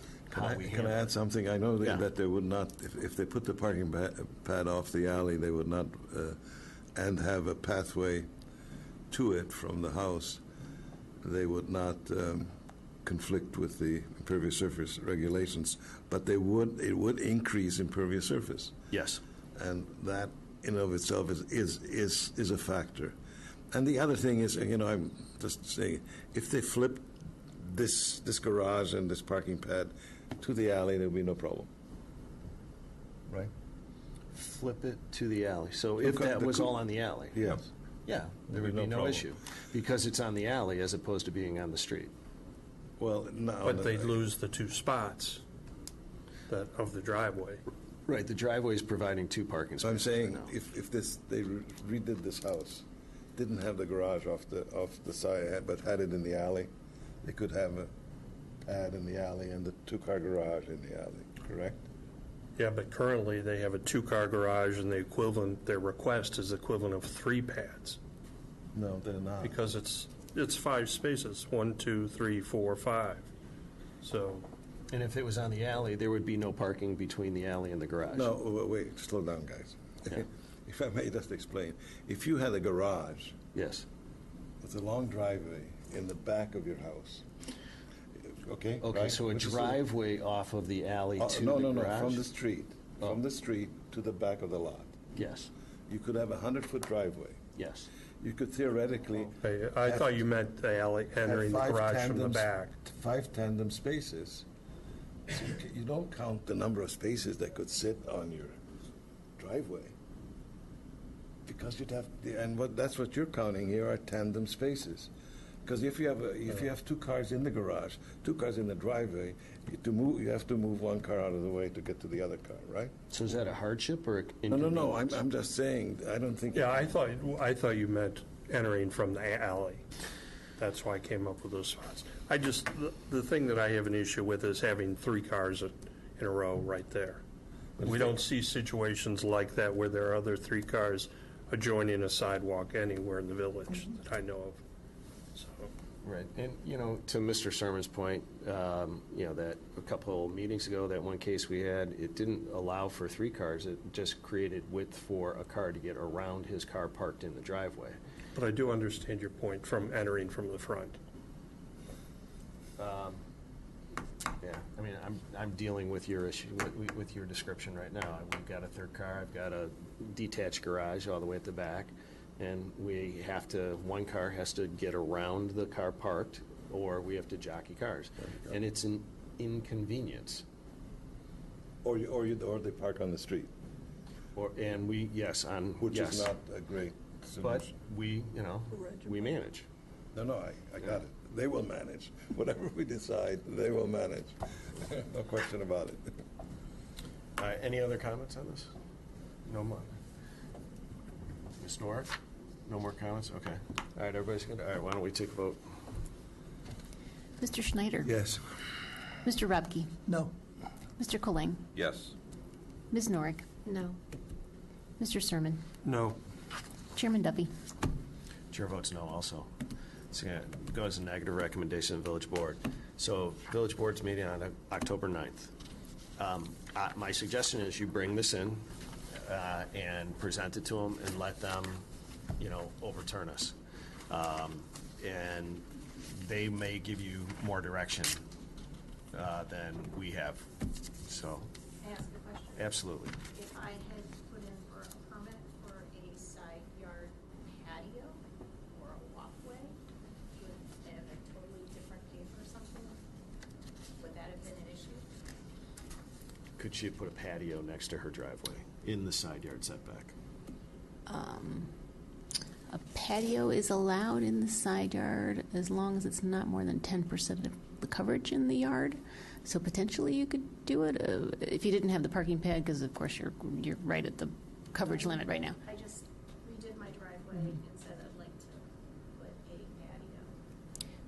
Can how I, we can handle I it? add something? I know Yeah. that that they would not, if, if they put the parking ba- pad off the alley, they would not, uh, and have a pathway to it from the house, they would not um, conflict with the impervious surface regulations, but they would, it would increase impervious surface. Yes, And that in and of itself is, is, is, is a factor. And the other thing is, you know, I'm just saying, if they flip this, this garage and this parking pad to the alley, there'd be no problem. Right? flip it to the alley. So if Okay, that the was coo- all on the alley? Yeah. Yeah, there would There'd be be no no problem. issue, because it's on the alley as opposed to being on the street. Well, no. But they'd lose the two spots that, of the driveway. Right, the driveway is providing two parking So I'm spaces right saying, now. if, if this, they re- redid this house, didn't have the garage off the, off the side, but had it in the alley, they could have a pad in the alley and the two-car garage in the alley, correct? Yeah, but currently, they have a two-car garage, and the equivalent, their request is equivalent of three pads, No, they're not. because it's, it's five spaces, one, two, three, four, five. So, And if it was on the alley, there would be no parking between the alley and the garage. No, wa- wait, slow down, guys. If I may just explain, if you had a garage Yes, with a long driveway in the back of your house, okay? okay, right? so a Which is- driveway off of the alley Oh, to the No, garage? Oh. no, no, from the street, from the street to the back of the lot. Yes, You could have a 100-foot driveway. yes. You could theoretically I I thought you meant the alley, entering the garage from the back. Five tandem spaces. So you ca- You don't count the number of spaces that could sit on your driveway. Because you'd have, and what, that's what you're counting here are tandem spaces. Because if you have, a- if you have two cars in the garage, two cars in the driveway, you to move, you have to move one car out of the way to get to the other car, right? So is that a hardship or No, no, inconvenience? no, I'm, I'm just saying, I don't think. Yeah, I thought, I thought you meant entering from the alley. That's why I came up with those spots. I just, the- the thing that I have an issue with is having three cars in in a row right there. We don't see situations like that where there are other three cars adjoining a sidewalk anywhere in the village that I know of. So, Right, and, you know, to Mr. Sermon's point, um, you know, that a couple meetings ago, that one case we had, it didn't allow for three cars, it just created width for a car to get around his car parked in the driveway. But I do understand your point from entering from the front. Yeah, I mean, I'm, I'm dealing with your issue, with, with your description right now. We've got a third car, I've got a detached garage all the way at the back, and we have to, one car has to get around the car parked, or we have to jockey cars. And it's an inconvenience. Or you, or you, or they park on the street, Or, and we, yes, on, which is yes. not a great solution. But we, you know, we manage. No, no, I, I got it. They will manage. Whatever we decide, they will manage. No question about it. All right, Uh, any other comments on this? No more. Ms. Norick? No more comments? Okay. All right, everybody's good? All right, why don't we take a vote? Mr. Schneider? Yes. Mr. Rubke? No. Mr. Colang? Yes. Ms. Norick? No. Mr. Sermon? No. Chairman Duffy? Chair votes no also. So it goes a negative recommendation to the village board. So village board's meeting on October 9th. Um, uh, My suggestion is you bring this in uh, and present it to them and let them, you know, overturn us. Um, And they may give you more direction uh, than we have, so, ask a question? absolutely. If I had put in for a permit for a side yard patio or a walkway, would that have a totally different case or something? Would that have been an issue? Could she put a patio next to her driveway in the side yard setback? Um, A patio is allowed in the side yard as long as it's not more than 10% of the coverage in the yard. So potentially you could do it uh, if you didn't have the parking pad, because of course you're, you're right at the coverage limit right now. I just redid my driveway and said I'd like to put a patio.